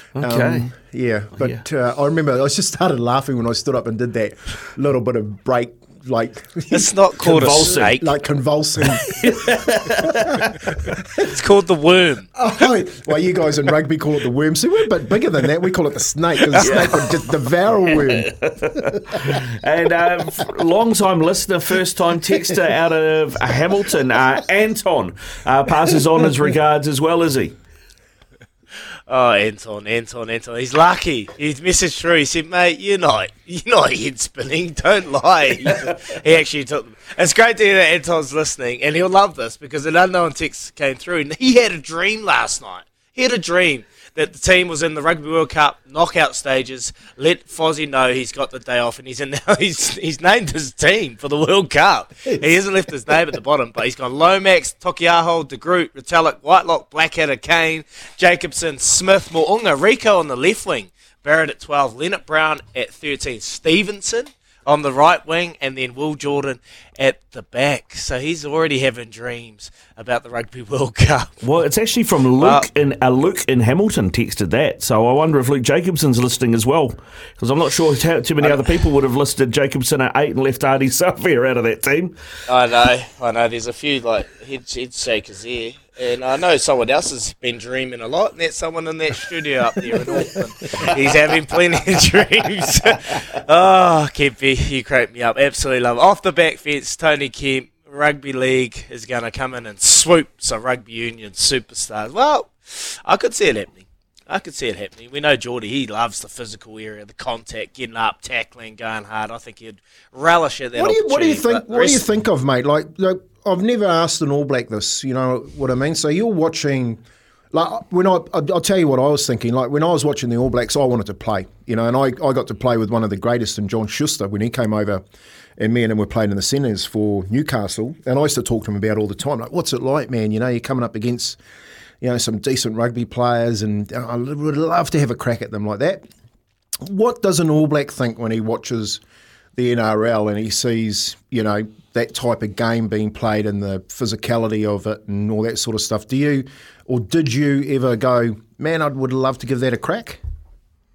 Okay. yeah, but Uh, I remember I just started laughing when I stood up and did that little bit of break, like It's not called a snake. like convulsing. It's called the worm. oh, well, you guys in rugby call it the worm. See, we're a bit bigger than that. We call it the snake because the snake would just devour a worm. And uh, long time listener, first time texter out of Hamilton, uh, Anton, uh, passes on his regards as well, is he? Oh, Anton, Anton, Anton. He's lucky. He's messaged through. He said, mate, you're not, you're not head spinning. Don't lie. he actually took them. It's great to hear that Anton's listening, and he'll love this because an unknown text came through. And he had a dream last night. He had a dream that the team was in the Rugby World Cup knockout stages. Let Fozzie know he's got the day off, and he's in now. He's he's named his team for the World Cup. He hasn't left his name at the bottom, but he's gone Lomax, Taukei'aho, De Groot, Retallick, Whitelock, Blackadder, Cane, Jacobson, Smith, Mo'unga, Rieko on the left wing, Barrett at 12, Lienert-Brown at 13, Stevenson on the right wing, and then Will Jordan at the back. So he's already having dreams about the Rugby World Cup. Well, it's actually from Luke Well- in uh, Luke in Hamilton texted that. So I wonder if Luke Jacobson's listening as well, because I'm not sure how too many other people would have listed Jacobson at eight and left Ardie Savea out of that team. I know, I know. There's a few like head, head shakers there, and I know someone else has been dreaming a lot, and that's someone in that studio up there in Auckland. He's having plenty of dreams. oh, Kempy, you crack me up. Absolutely love. It. Off the back fence, Tony Kemp. Rugby league is going to come in and swoop some rugby union superstars. Well, I could see it happening. I could see it happening. We know Jordie, he loves the physical area, the contact, getting up, tackling, going hard. I think he'd relish at that What do you What do you think? What do you think of, mate? Like, like, I've never asked an All Black this. You know what I mean? So you're watching. Like when I, I'll tell you what I was thinking. Like when I was watching the All Blacks, I wanted to play, you know, and I, I got to play with one of the greatest, and John Schuster when he came over, and me and him were playing in the centres for Newcastle, and I used to talk to him about all the time. Like, what's it like, man? You know, you're coming up against, you know, some decent rugby players, and uh, I would love to have a crack at them like that. What does an All Black think when he watches the NRL and he sees, you know, that type of game being played and the physicality of it and all that sort of stuff? Do you, or did you ever go, man, I would love to give that a crack?